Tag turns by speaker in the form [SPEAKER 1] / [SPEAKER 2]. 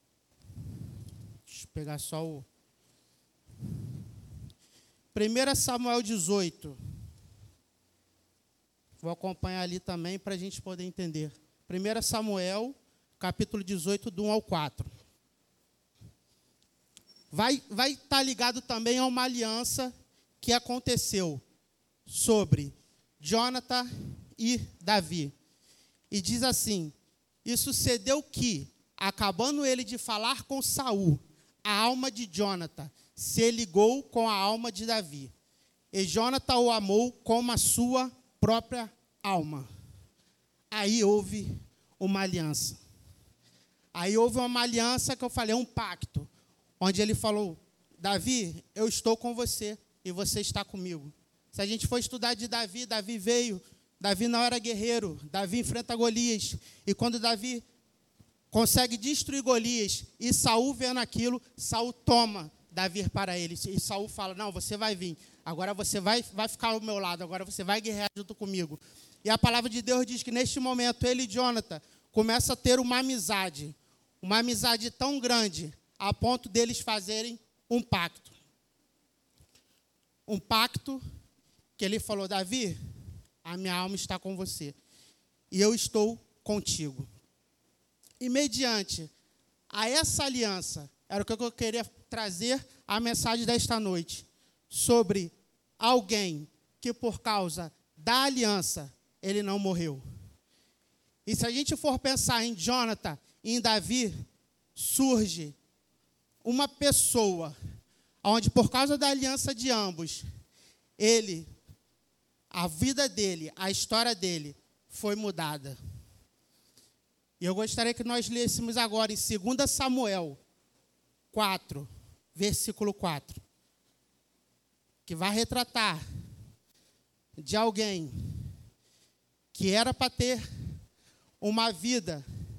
[SPEAKER 1] pegar só o. 1 Samuel 18. Vou acompanhar ali também para a gente poder entender. 1 Samuel, capítulo 18, do 1 ao 4. Vai estar vai tá ligado também a uma aliança que aconteceu sobre Jonathan e Davi. E diz assim: E sucedeu que, acabando ele de falar com Saul, a alma de Jonathan se ligou com a alma de Davi. E Jonathan o amou como a sua própria alma. Aí houve uma aliança. Aí houve uma aliança que eu falei, um pacto, onde ele falou: Davi, eu estou com você e você está comigo. Se a gente for estudar de Davi, Davi veio, Davi não era guerreiro, Davi enfrenta Golias. E quando Davi consegue destruir Golias e Saul vendo aquilo, Saul toma Davi para ele. E Saul fala: Não, você vai vir. Agora você vai, vai ficar ao meu lado. Agora você vai guerrear junto comigo. E a palavra de Deus diz que neste momento ele e Jonathan começam a ter uma amizade. Uma amizade tão grande a ponto deles fazerem um pacto. Um pacto que ele falou: Davi, a minha alma está com você. E eu estou contigo. E mediante a essa aliança, era o que eu queria trazer a mensagem desta noite, sobre alguém que por causa da aliança, ele não morreu. E se a gente for pensar em Jonathan e em Davi, surge uma pessoa onde por causa da aliança de ambos, ele, a vida dele, a história dele foi mudada. E eu gostaria que nós lêssemos agora em 2 Samuel 4, versículo 4, que vai retratar de alguém que era para ter uma vida,